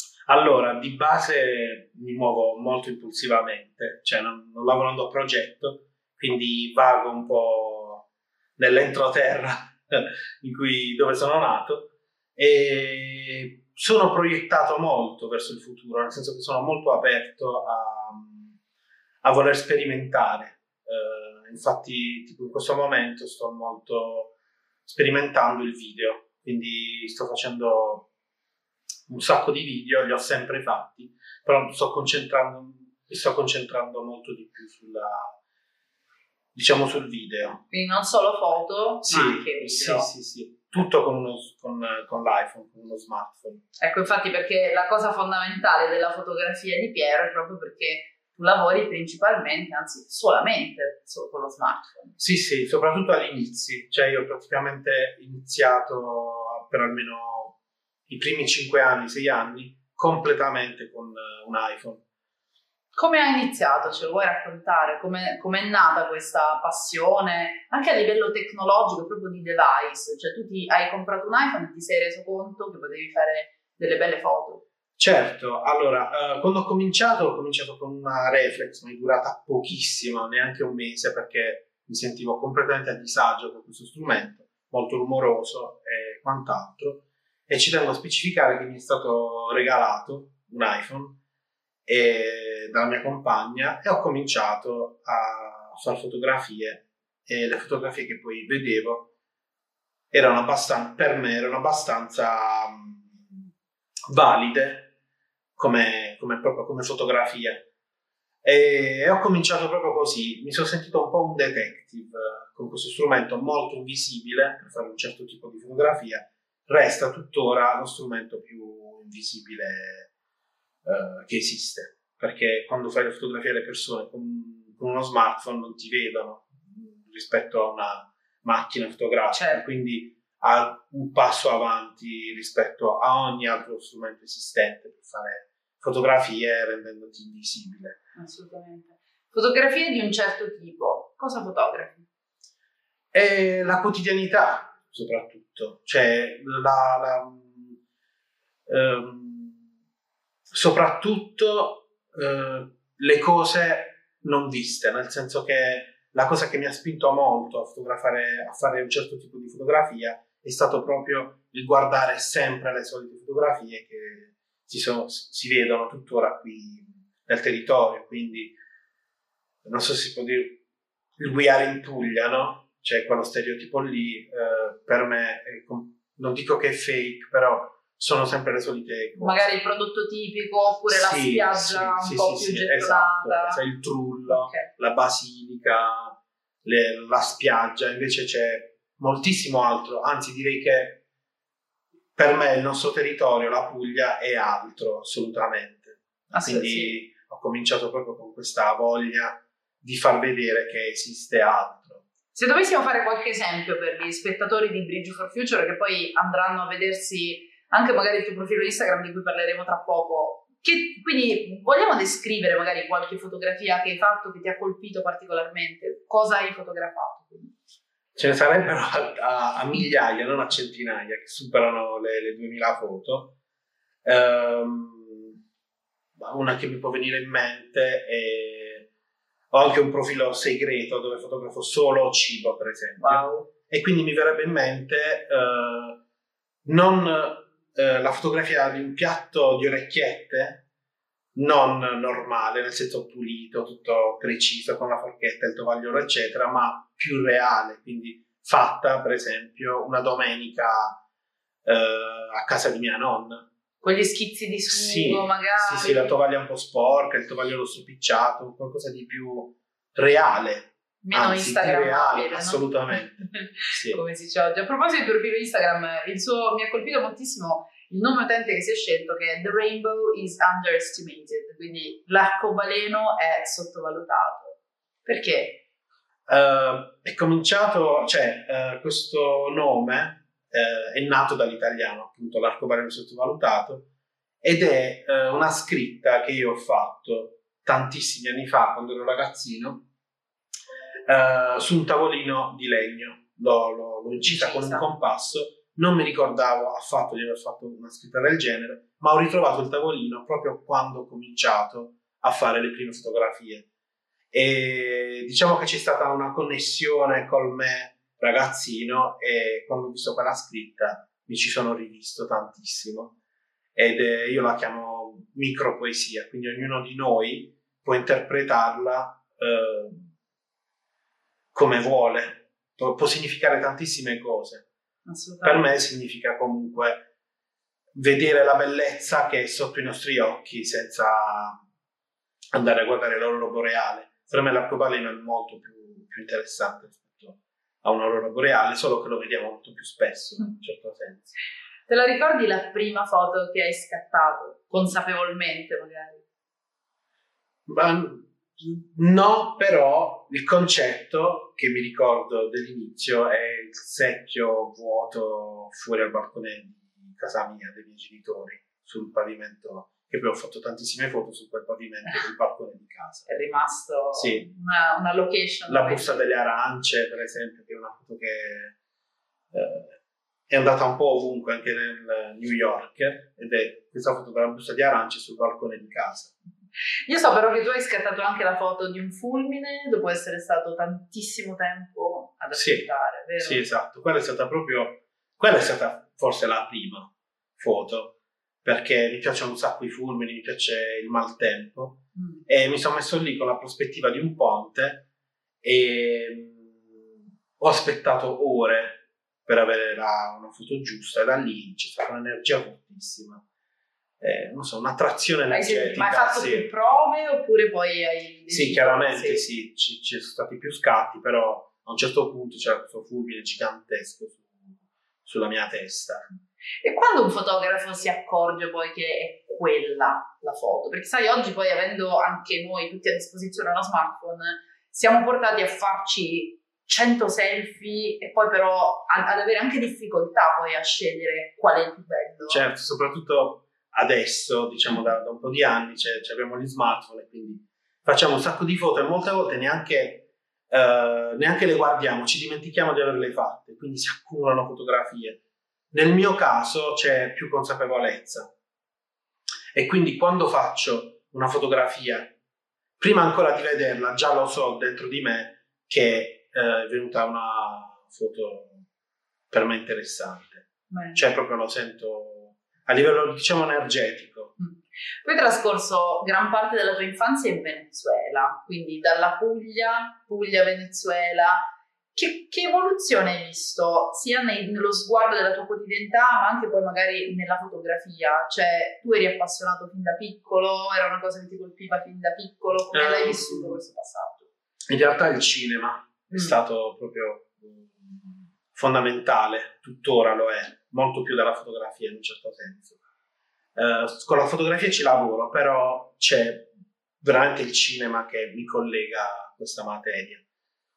Allora, di base mi muovo molto impulsivamente, cioè non, non lavorando a progetto, quindi vago un po' nell'entroterra cui, dove sono nato e sono proiettato molto verso il futuro, nel senso che sono molto aperto a, a voler sperimentare. Eh, infatti, tipo in questo momento sto molto sperimentando il video, quindi sto facendo un sacco di video, li ho sempre fatti, però sto concentrando, mi sto concentrando molto di più sulla, diciamo sul video. Quindi non solo foto, Sì, ma anche video. sì, sì, sì. Tutto con, uno, con, con l'iPhone, con uno smartphone. Ecco, infatti perché la cosa fondamentale della fotografia di Piero è proprio perché tu lavori principalmente, anzi solamente so- con lo smartphone. Sì, sì, soprattutto all'inizio, cioè io ho praticamente iniziato per almeno i primi 5 anni, 6 anni, completamente con eh, un iPhone. Come hai iniziato? Ce lo vuoi raccontare? Come è nata questa passione anche a livello tecnologico, proprio di device? Cioè tu ti, hai comprato un iPhone e ti sei reso conto che potevi fare delle belle foto. Certo, allora, eh, quando ho cominciato, ho cominciato con una reflex, ma è durata pochissimo, neanche un mese, perché mi sentivo completamente a disagio con questo strumento, molto rumoroso e quant'altro. E ci tengo a specificare che mi è stato regalato un iPhone e- dalla mia compagna e ho cominciato a fare fotografie e le fotografie che poi vedevo erano abbastanza, per me erano abbastanza mh, valide come, come, proprio come fotografie. E ho cominciato proprio così, mi sono sentito un po' un detective eh, con questo strumento molto invisibile per fare un certo tipo di fotografia, resta tuttora lo strumento più invisibile eh, che esiste, perché quando fai le fotografie alle persone con, con uno smartphone non ti vedono mh, rispetto a una macchina fotografica, Certo. quindi ha un passo avanti rispetto a ogni altro strumento esistente per fare fotografie rendendoti invisibile. Assolutamente. Fotografie di un certo tipo. Cosa fotografi? E la quotidianità, soprattutto, cioè la, la- ehm, soprattutto eh, le cose non viste, nel senso che la cosa che mi ha spinto molto a fotografare, a fare un certo tipo di fotografia è stato proprio il guardare sempre le solite fotografie che sono- si vedono tuttora qui nel territorio, quindi non so se si può dire il We Are in Puglia, no? C'è quello stereotipo lì, eh, per me, è non dico che è fake, però sono sempre le solite cose. Magari il prodotto tipico oppure la Sì, spiaggia sì, un sì, po' più sì, gettonata. Esatto, c'è il trullo, Ok. la basilica, le- la spiaggia, invece c'è moltissimo altro, anzi direi che per me il nostro territorio, la Puglia, è altro assolutamente. Ah, Quindi sì. ho cominciato proprio con questa voglia di far vedere che esiste altro. Se dovessimo fare qualche esempio per gli spettatori di Bridge for Future che poi andranno a vedersi anche magari il tuo profilo Instagram di cui parleremo tra poco, che, quindi vogliamo descrivere magari qualche fotografia che hai fatto che ti ha colpito particolarmente? Cosa hai fotografato? Ce ne sarebbero a, a- a migliaia, non a centinaia, che superano le, le 2000 foto. Ma una che mi può venire in mente è... Ho anche un profilo segreto dove fotografo solo cibo, per esempio. Wow. E quindi mi verrebbe in mente eh, non eh, la fotografia di un piatto di orecchiette, non normale, nel senso pulito, tutto preciso, con la forchetta, il tovagliolo, eccetera, ma più reale, quindi fatta, per esempio, una domenica eh, a casa di mia nonna. Con gli schizzi di sugo Sì, magari. Sì, sì, la tovaglia un po' sporca, il tovagliolo stropicciato, qualcosa di più reale. Meno anzi, Instagram reale, no? assolutamente. Sì. come si dice oggi. A proposito del profilo Instagram, il suo, mi ha colpito moltissimo il nome utente che si è scelto che è The Rainbow is Underestimated, quindi l'arcobaleno è sottovalutato. Perché? Uh, è cominciato, cioè uh, questo nome uh, è nato dall'italiano, appunto l'arcobaleno sottovalutato, ed è una scritta che io ho fatto tantissimi anni fa quando ero ragazzino su un tavolino di legno. L'ho, l'ho, l'ho incisa con un compasso non mi ricordavo affatto di aver fatto una scritta del genere, ma ho ritrovato il tavolino proprio quando ho cominciato a fare le prime fotografie. E diciamo che c'è stata una connessione col me ragazzino e quando ho visto quella scritta mi ci sono rivisto tantissimo. Ed è, io la chiamo micropoesia, quindi ognuno di noi può interpretarla eh, come vuole, può, può significare tantissime cose per me significa comunque vedere la bellezza che è sotto i nostri occhi senza andare a guardare l'aurora boreale. Per me l'arcobaleno è molto più, più interessante rispetto a un'aurora boreale, solo che lo vediamo molto più spesso, in un certo senso. Te la ricordi la prima foto che hai scattato, consapevolmente magari? Ma, no, però il concetto che mi ricordo dell'inizio è il secchio vuoto fuori al balcone di casa mia, dei miei genitori, sul pavimento, che poi ho fatto tantissime foto su quel pavimento del balcone di casa. È rimasto sì. una, una, location. La busta delle arance, per esempio, che è una foto che eh, è andata un po' ovunque, anche nel New York, ed è questa foto della busta di arance sul balcone di casa. Io so però che tu hai scattato anche la foto di un fulmine dopo essere stato tantissimo tempo ad aspettare, sì, vero? Sì, esatto. Quella è stata proprio, quella è stata forse la prima foto, perché mi piacciono un sacco i fulmini, mi piace il maltempo mm. e mi sono messo lì con la prospettiva di un ponte e mm, ho aspettato ore per avere la, una foto giusta e da lì c'è stata un'energia fortissima eh, non so, un'attrazione energetica. Ma hai fatto sì. più prove oppure poi hai... Sì, chiaramente sì, sì. Ci, ci, sono stati più scatti, però a un certo punto c'era questo fulmine gigantesco su, sulla mia testa. E quando un fotografo si accorge poi che è quella la foto? Perché sai, oggi poi avendo anche noi tutti a disposizione uno smartphone, siamo portati a farci 100 selfie e poi però ad avere anche difficoltà poi a scegliere qual è il più bello. Certo, soprattutto adesso, diciamo da, da un po' di anni, cioè, cioè abbiamo gli smartphone e quindi facciamo un sacco di foto e molte volte neanche, uh, neanche le guardiamo, ci dimentichiamo di averle fatte, quindi si accumulano fotografie. Nel mio caso c'è più consapevolezza e quindi quando faccio una fotografia, prima ancora di vederla, già lo so dentro di me che uh, è venuta una foto per me interessante. Beh. Cioè proprio lo sento a livello diciamo energetico. Mm. Tu hai trascorso gran parte della tua infanzia in Venezuela, quindi dalla Puglia, Puglia-Venezuela. Che, che, evoluzione hai visto sia nei, nello sguardo della tua quotidianità, ma anche poi magari nella fotografia? Cioè, tu eri appassionato fin da piccolo, era una cosa che ti colpiva fin da piccolo, come um, l'hai vissuto questo passaggio? In realtà il cinema mm. è stato proprio fondamentale, tuttora lo è molto più della fotografia in un certo senso. Uh, con la fotografia ci lavoro, però c'è veramente il cinema che mi collega a questa materia.